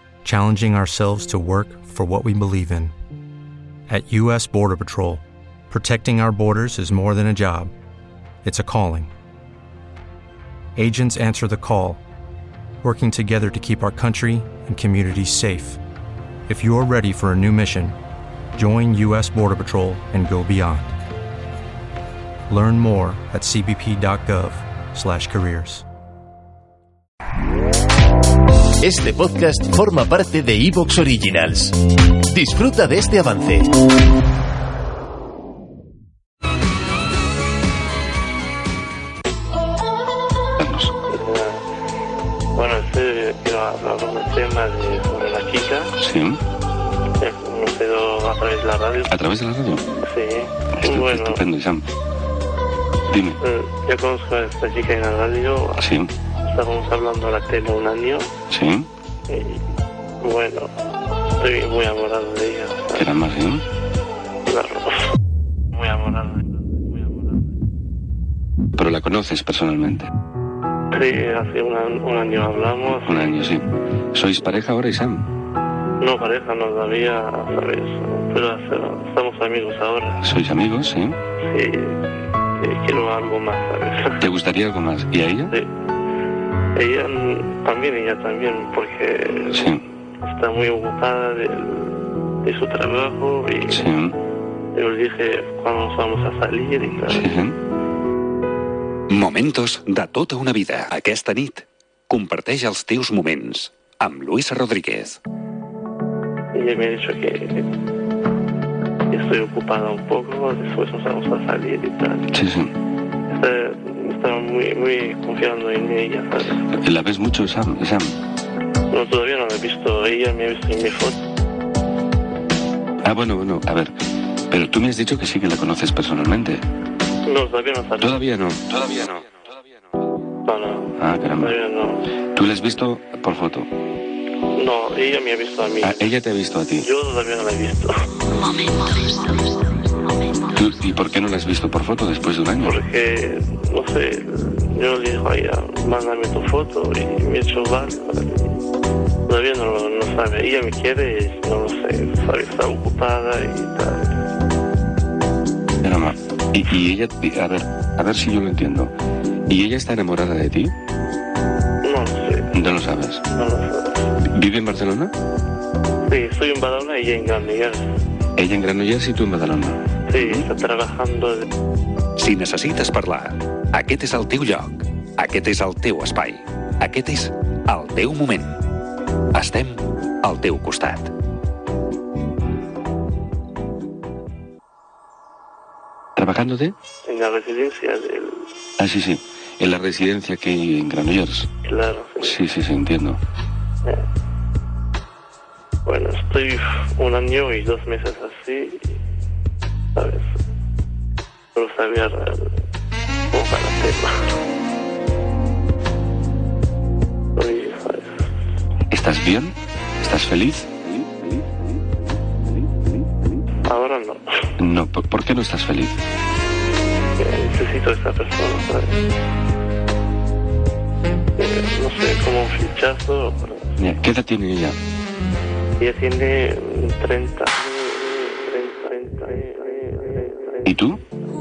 challenging ourselves to work for what we believe in. At U.S. Border Patrol, protecting our borders is more than a job, it's a calling. Agents answer the call, working together to keep our country and communities safe. If you're ready for a new mission, join U.S. Border Patrol and go beyond. Learn more at cbp.gov/careers. Este podcast forma parte de Evox Originals. Disfruta de este avance. Bueno, este quiero hablar de un tema de, sobre la chica. Sí, Eh, Nos quedó a través de la radio. a través de la radio. Sí. Estu- Bueno, Estupendo, Sam. Dime. eh, yo conozco a esta chica en la radio. Sí, Estábamos hablando a la tele un año. sí, Y bueno, estoy muy enamorado de ella. eran más, ¿eh? Claro. Muy enamorado. Muy enamorado. Pero la conoces personalmente. Sí, hace un, an- un año hablamos. Un año, sí. ¿Sois pareja ahora y Sam? No pareja, no todavía, ¿sabes? Pero hace- estamos amigos ahora. ¿Sois amigos, ¿eh? sí? Sí. sí, Quiero algo más, ¿sabes? ¿Te gustaría algo más? ¿Y a ella? Sí. Ella mm, también, ella también, porque Sí, está muy ocupada de, de su trabajo y sí, yo le dije cuándo nos vamos a salir y tal. sí. ¿eh? Momentos de tota una vida. Aquesta nit, comparteix els teus moments amb Luisa Rodríguez. Y ella me ha dicho que estoy ocupada un poco, después nos vamos a salir y tal. Sí, sí. Está, está muy, muy confiando en mí ella, ¿sabes? ¿La ves mucho, Sam? Sam. No, todavía no la he visto, ella me ha visto en mi foto. Ah, bueno, bueno, a ver. Pero tú me has dicho que sí que la conoces personalmente. No, todavía no salió. Todavía no. Todavía no. No, no, Ah, caramba. todavía no. Tú la has visto por foto. No, ella me ha visto a mí. Ah, ella te ha visto a ti. Yo todavía no la he visto. ¿Tú- ¿Y por qué no la has visto por foto después de un año? Porque, no sé, yo le digo a ella, mándame tu foto y me he hecho vale. vale. Todavía no, lo- no sabe. Ella me quiere, y no lo sé, sabe, está ocupada y tal. Era ma- Y, y ella, y- a ver, a ver si yo lo entiendo. ¿Y ella está enamorada de ti? No lo sé, No lo sabes. no lo sabe. ¿Vive en Barcelona? Sí, estoy en Badalona y ella en Gran Miguel. Ella en Granollers y tú en Badalona. Sí, está trabajando. de- Si necessites parlar, aquest és el teu lloc. Aquest és el teu espai. Aquest és el teu moment. Estem al teu costat. ¿Trabajando de? En la residencia del. Ah, sí, sí. En la residencia que hay en Granollers. Claro, Sí, sí. sí, sí, entiendo. Bueno, estoy un año y dos meses así, y, ¿sabes? No sabía eh, cómo para hacerlo. Y, ¿sabes? ¿Estás bien? ¿Estás feliz? Ahora no, No, ¿por, por qué no estás feliz? Eh, necesito a esa persona, ¿sabes? Eh, no sé, como un fichazo, pero Mira, ¿Qué edad tiene ella? ella tiene mm, 30, 30, 30, 30, 30, ¿Y tú?